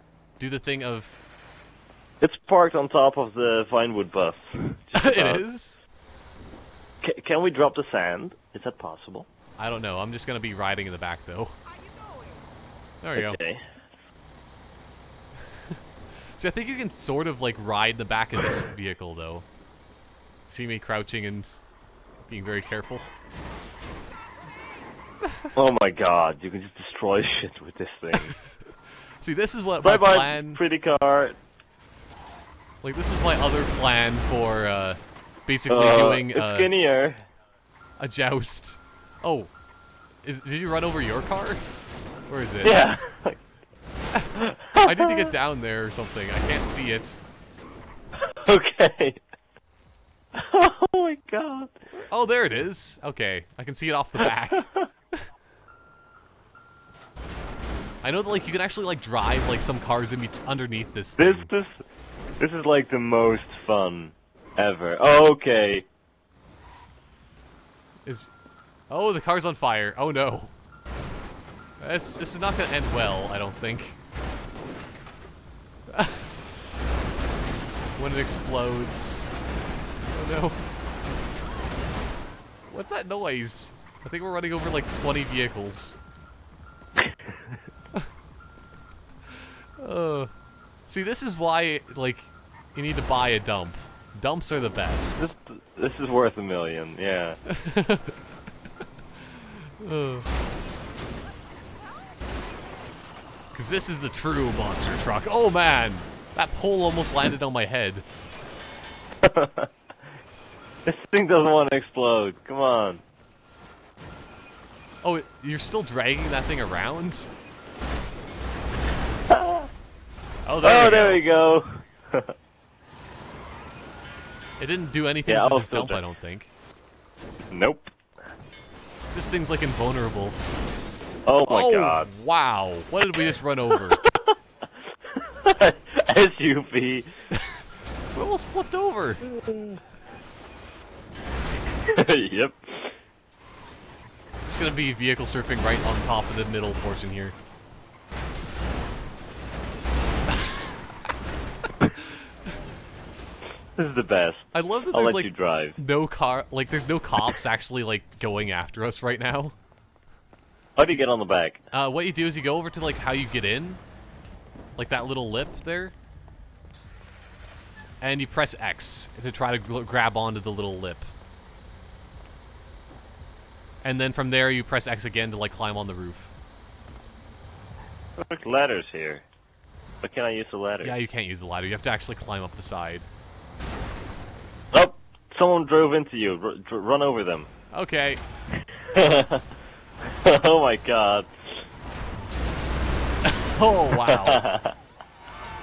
do the thing of. It's parked on top of the Vinewood bus. it is? it about. is. Ca- can we drop the sand? Is that possible? I don't know. I'm just gonna be riding in the back though. There we go. See, I think you can sort of like ride the back of this vehicle though. See me crouching and being very careful. Oh my god, you can just destroy shit with this thing. See, this is what bye my bye, plan. pretty car. Like, this is my other plan for uh, basically Uh, doing uh, skinnier. a joust. Oh, is did you run over your car? Where is it? Yeah. I need to get down there or something. I can't see it. okay. Oh my god. Oh, there it is. Okay, I can see it off the back. I know that like you can actually like drive like some cars in underneath this thing. This this this is like the most fun ever. Oh, okay. Is oh the car's on fire. Oh no. This this is not gonna end well. I don't think. When it explodes. Oh no. What's that noise? I think we're running over like 20 vehicles. Uh, see, this is why, like, you need to buy a dump. Dumps are the best. This this is worth a million. Yeah. Because this is the true monster truck. Oh man! That pole almost landed on my head. This thing doesn't want to explode. Come on. Oh, you're still dragging that thing around? Oh, there, oh, you there go. we go. It didn't do anything Yeah, with this dump, I don't think. nope. This thing's like invulnerable. Oh my oh, god. wow. What did we just run over? SUV. we almost flipped over. yep. It's gonna be vehicle surfing right on top of the middle portion here. This is the best. I love that I'll there's let you like drive. no car, like there's no cops actually like going after us right now. How do you get on the back? Uh, what you do is you go over to like how you get in, like that little lip there, and you press X to try to grab onto the little lip. And then from there you press X again to like climb on the roof. Look, ladders here. Why can't I use the ladder? Yeah, you can't use the ladder. You have to actually climb up the side. Oh, someone drove into you. R- run over them. Okay. oh my god. Oh wow.